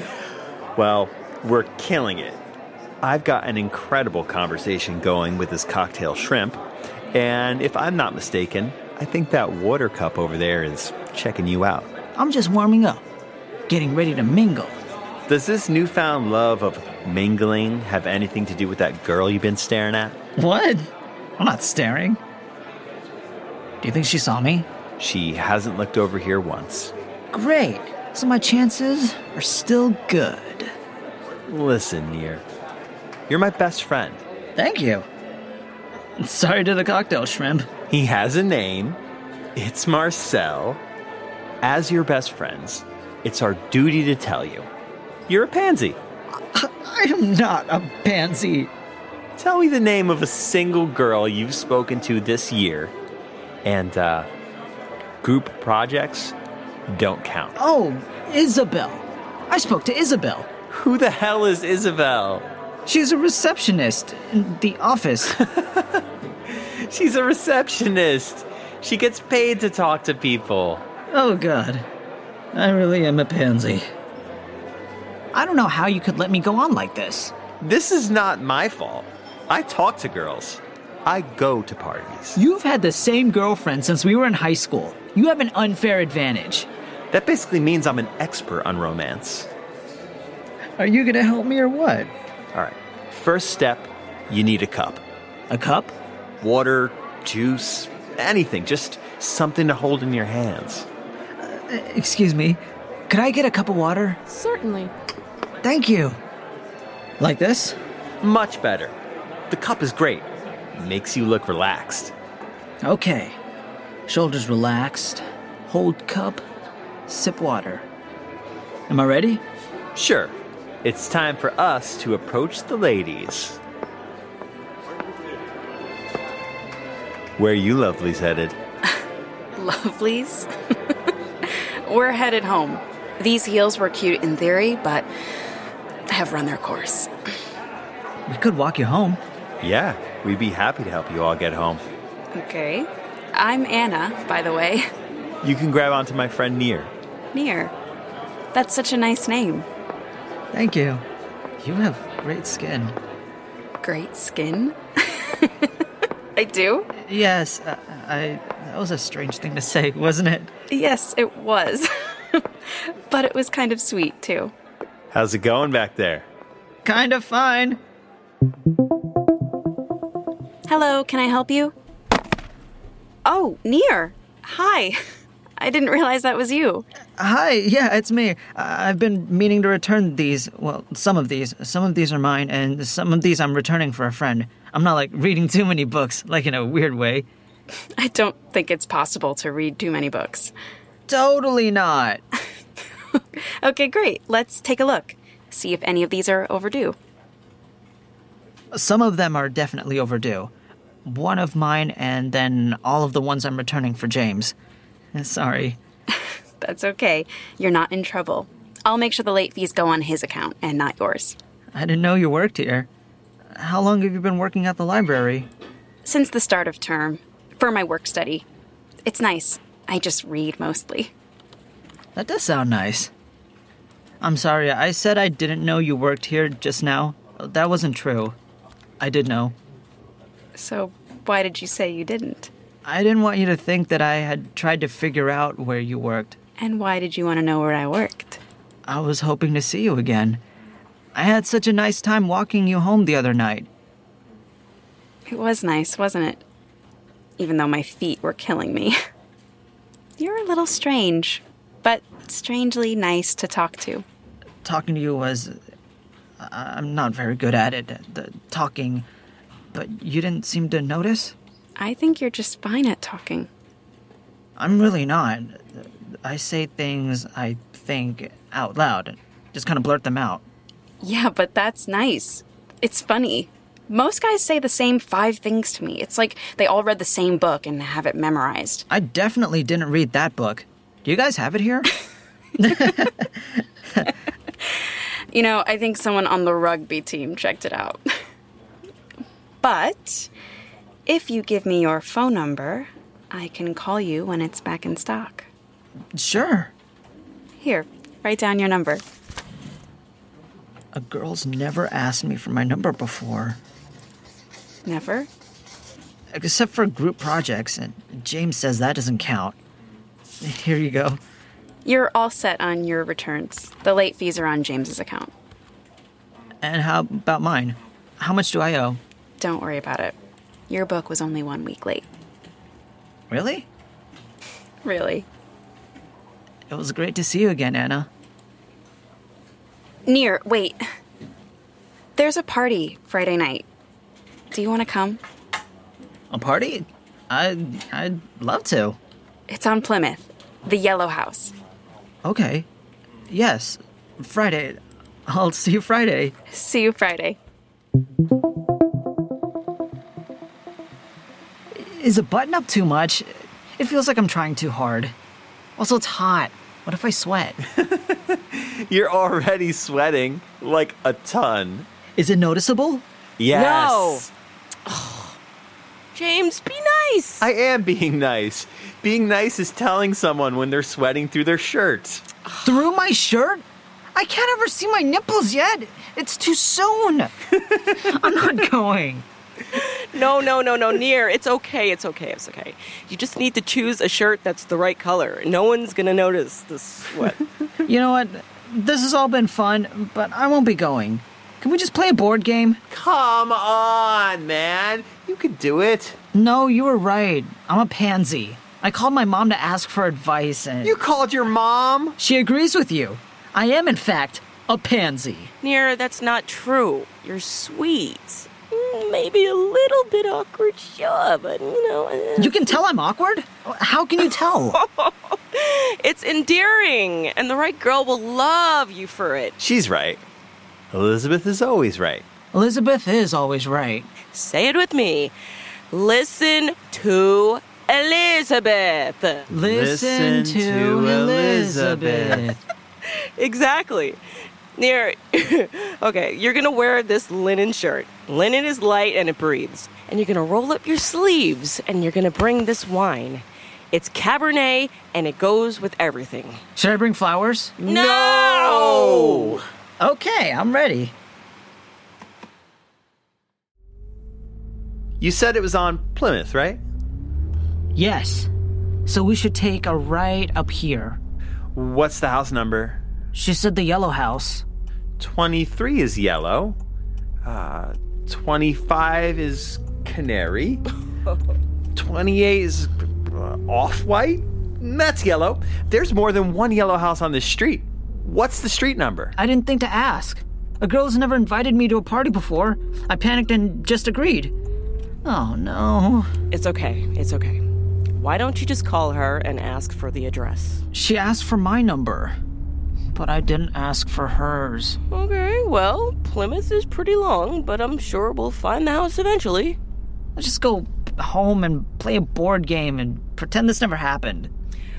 Well, we're killing it. I've got an incredible conversation going with this cocktail shrimp. And if I'm not mistaken, I think that water cup over there is checking you out. I'm just warming up, getting ready to mingle. Does this newfound love of mingling have anything to do with that girl you've been staring at? What? I'm not staring. Do you think she saw me? She hasn't looked over here once. Great. So my chances are still good. Listen, Nier. You're my best friend. Thank you. Sorry to the cocktail shrimp. He has a name. It's Marcel. As your best friends, it's our duty to tell you. You're a pansy. I am not a pansy. Tell me the name of a single girl you've spoken to this year. And uh, group projects don't count. Oh, Isabel. I spoke to Isabel. Who the hell is Isabel? She's a receptionist in the office. She's a receptionist. She gets paid to talk to people. oh, God. I really am a pansy. I don't know how you could let me go on like this. This is not my fault. I talk to girls. I go to parties. You've had the same girlfriend since we were in high school. You have an unfair advantage. That basically means I'm an expert on romance. Are you gonna help me or what? All right. First step, you need a cup. A cup? Water, juice, anything. Just something to hold in your hands. Excuse me. Could I get a cup of water? Certainly. Thank you. Like this? Much better. The cup is great. Makes you look relaxed. Okay. Shoulders relaxed. Hold cup. Sip water. Am I ready? Sure. It's time for us to approach the ladies. Where you lovelies headed? Lovelies. We're headed home. These heels were cute in theory, but have run their course. We could walk you home. Yeah, we'd be happy to help you all get home. Okay. I'm Anna, by the way. You can grab onto my friend Nier. Near. That's such a nice name. Thank you. You have great skin. Great skin. I do? Yes, I, I. That was a strange thing to say, wasn't it? Yes, it was. but it was kind of sweet, too. How's it going back there? Kind of fine. Hello, can I help you? Oh, Near. Hi. I didn't realize that was you. Hi, yeah, it's me. I- I've been meaning to return these. Well, some of these. Some of these are mine, and some of these I'm returning for a friend. I'm not like reading too many books, like in a weird way. I don't think it's possible to read too many books. Totally not. Okay, great. Let's take a look. See if any of these are overdue. Some of them are definitely overdue. One of mine, and then all of the ones I'm returning for James. Eh, Sorry. That's okay. You're not in trouble. I'll make sure the late fees go on his account and not yours. I didn't know you worked here. How long have you been working at the library? Since the start of term, for my work study, it's nice. I just read mostly. That does sound nice. I'm sorry, I said I didn't know you worked here just now. That wasn't true. I did know. So, why did you say you didn't? I didn't want you to think that I had tried to figure out where you worked. And why did you want to know where I worked? I was hoping to see you again. I had such a nice time walking you home the other night. It was nice, wasn't it? Even though my feet were killing me. You're a little strange, but strangely nice to talk to. Talking to you was. I- I'm not very good at it, the talking, but you didn't seem to notice? I think you're just fine at talking. I'm really not. I say things I think out loud, just kind of blurt them out. Yeah, but that's nice. It's funny. Most guys say the same five things to me. It's like they all read the same book and have it memorized. I definitely didn't read that book. Do you guys have it here? You know, I think someone on the rugby team checked it out. but if you give me your phone number, I can call you when it's back in stock. Sure. Here, write down your number. A girl's never asked me for my number before, Never? except for group projects, and James says that doesn't count. Here you go. You're all set on your returns. The late fees are on James's account. And how about mine? How much do I owe? Don't worry about it. Your book was only one week late. Really? Really? It was great to see you again, Anna. Near, wait. There's a party Friday night. Do you want to come? A party? I I'd love to. It's on Plymouth, the Yellow House. Okay. Yes. Friday. I'll see you Friday. See you Friday. Is a button up too much? It feels like I'm trying too hard. Also, it's hot. What if I sweat? You're already sweating like a ton. Is it noticeable? Yes. No. James, be nice. I am being nice. Being nice is telling someone when they're sweating through their shirt. Through my shirt? I can't ever see my nipples yet. It's too soon. I'm not going. no, no, no, no, near. It's okay. It's okay. It's okay. You just need to choose a shirt that's the right color. No one's gonna notice the sweat. You know what? This has all been fun, but I won't be going. Can we just play a board game? Come on, man. You can do it. No, you were right. I'm a pansy. I called my mom to ask for advice and You called your mom? she agrees with you. I am in fact a pansy. near, that's not true. You're sweet. Mm, Maybe a little bit awkward, sure, but you know. eh. You can tell I'm awkward? How can you tell? It's endearing, and the right girl will love you for it. She's right. Elizabeth is always right. Elizabeth is always right. Say it with me. Listen to Elizabeth. Listen, Listen to, to Elizabeth. Exactly. Near. okay, you're gonna wear this linen shirt. Linen is light and it breathes. And you're gonna roll up your sleeves and you're gonna bring this wine. It's Cabernet and it goes with everything. Should I bring flowers? No! Okay, I'm ready. You said it was on Plymouth, right? Yes. So we should take a right up here. What's the house number? She said the yellow house. 23 is yellow. Uh, 25 is canary. 28 is off white. That's yellow. There's more than one yellow house on this street. What's the street number? I didn't think to ask. A girl's never invited me to a party before. I panicked and just agreed. Oh no. It's okay, it's okay. Why don't you just call her and ask for the address? She asked for my number, but I didn't ask for hers. Okay, well, Plymouth is pretty long, but I'm sure we'll find the house eventually. Let's just go home and play a board game and pretend this never happened.